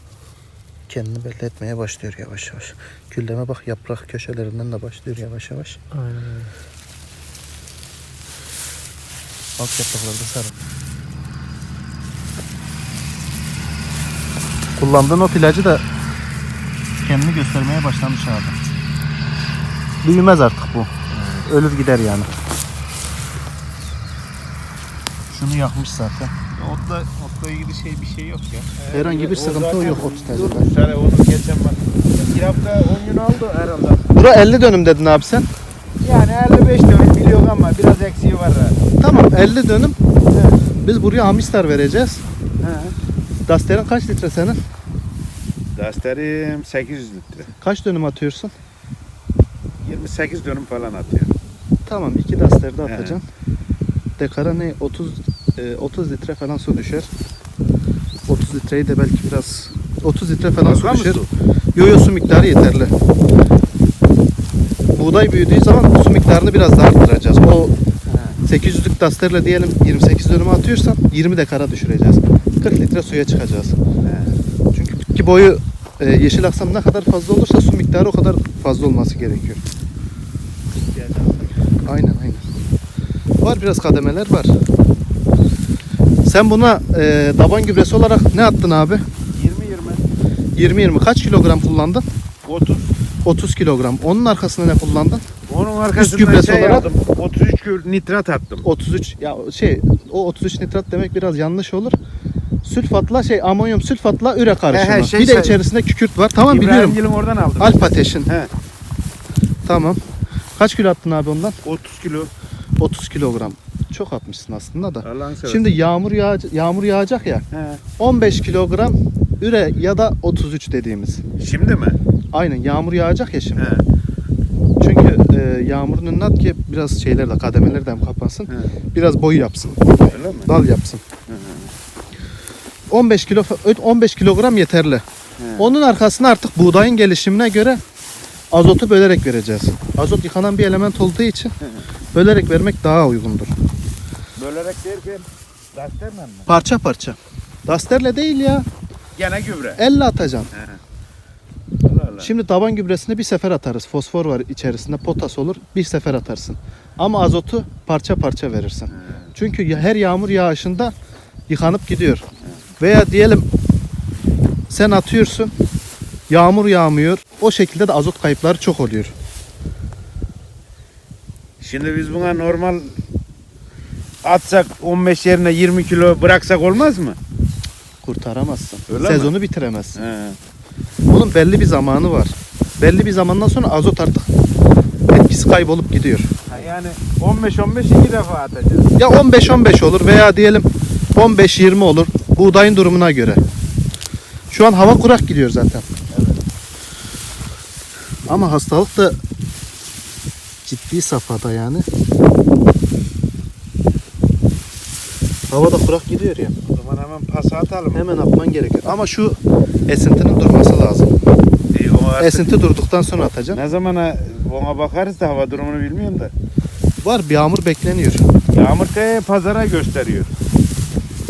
kendini belli etmeye başlıyor yavaş yavaş. Külleme bak yaprak köşelerinden de başlıyor yavaş yavaş. Aynen. Alt yapraklarda sarı. Kullandığın o ilacı da kendini göstermeye başlamış abi. Büyümez artık bu. Ölür gider yani. Şunu yakmış zaten. Otla, otla ilgili şey bir şey yok ya. Herhangi bir O sıkıntı yok ot Dur ilacında. bir sene onu geçen bak. Bir hafta 10 gün oldu herhalde. Bura 50 dönüm dedin abi sen. Yani 55 dönüm biliyor ama biraz eksiği var. Tamam 50 dönüm. Biz buraya Amistar vereceğiz. He. Daster'in kaç litre senin? Dasterim 800 litre. Kaç dönüm atıyorsun? 28 dönüm falan atıyor. Tamam iki Daster'de He. atacaksın. Dekara ne 30 e, 30 litre falan su düşer. 30 litreyi de belki biraz 30 litre falan Fazla su düşer. yo su miktarı yeterli. Buğday büyüdüğü zaman su miktarını biraz daha arttıracağız. O 800'lük dasterle diyelim 28 dönüme atıyorsan 20 dekara düşüreceğiz. 40 litre suya çıkacağız. Çünkü bitki boyu e, yeşil aksam ne kadar fazla olursa su miktarı o kadar fazla olması gerekiyor. Aynen aynen. Var biraz kademeler var. Sen buna e, daban gübresi olarak ne attın abi? 20 20 20-20 kaç kilogram kullandın? 30. 30 kilogram. Onun arkasında ne kullandın? Onun arkasından gübresi şey olarak- aldım. 33 kül nitrat attım. 33 ya şey o 33 nitrat demek biraz yanlış olur. Sülfatla şey amonyum sülfatla üre karışımı. He he, şey bir de say- içerisinde kükürt var. Tamam biliyorum. İbrahimgil'in oradan aldım. Alfa ateşin. He. Tamam. Kaç kilo attın abi ondan? 30 kilo. 30 kilogram. Çok atmışsın aslında da. Allah'ın seversen. Şimdi yağmur yağ yağmur yağacak ya. He. 15 kilogram üre ya da 33 dediğimiz. Şimdi mi? Aynen yağmur yağacak ya şimdi. He. Çünkü e, yağmurun önüne at ki biraz şeyler de kademeler de kapansın. He. Biraz boy yapsın. Öyle mi? Dal yapsın. 15 kilo 15 kilogram yeterli. Onun arkasına artık buğdayın gelişimine göre azotu bölerek vereceğiz. Azot yıkanan bir element olduğu için bölerek vermek daha uygundur. Bölerek derken gazetemem mi? Parça parça. Dasterle değil ya. Gene gübre. Elle atacaksın. Allah. Şimdi taban gübresini bir sefer atarız. Fosfor var içerisinde, potas olur. Bir sefer atarsın. Ama azotu parça parça verirsin. Çünkü her yağmur yağışında yıkanıp gidiyor. Veya diyelim sen atıyorsun, yağmur yağmıyor. O şekilde de azot kayıpları çok oluyor. Şimdi biz buna normal atsak 15 yerine 20 kilo bıraksak olmaz mı? Kurtaramazsın. Öyle Sezonu bitiremezsin. He. Bunun belli bir zamanı var. Belli bir zamandan sonra azot artık etkisi kaybolup gidiyor. Yani 15-15 iki defa atacağız. Ya 15-15 olur veya diyelim 15-20 olur. Buğdayın durumuna göre. Şu an hava kurak gidiyor zaten. Ama hastalık da ciddi safhada yani. Hava da kurak gidiyor ya. O zaman hemen pas atalım. Hemen atman gerekiyor. Ama şu esintinin durması lazım. O artık Esinti durduktan sonra atacaksın. ne zamana ona bakarız da hava durumunu bilmiyorum da. Var bir yağmur bekleniyor. Yağmur te pazara gösteriyor.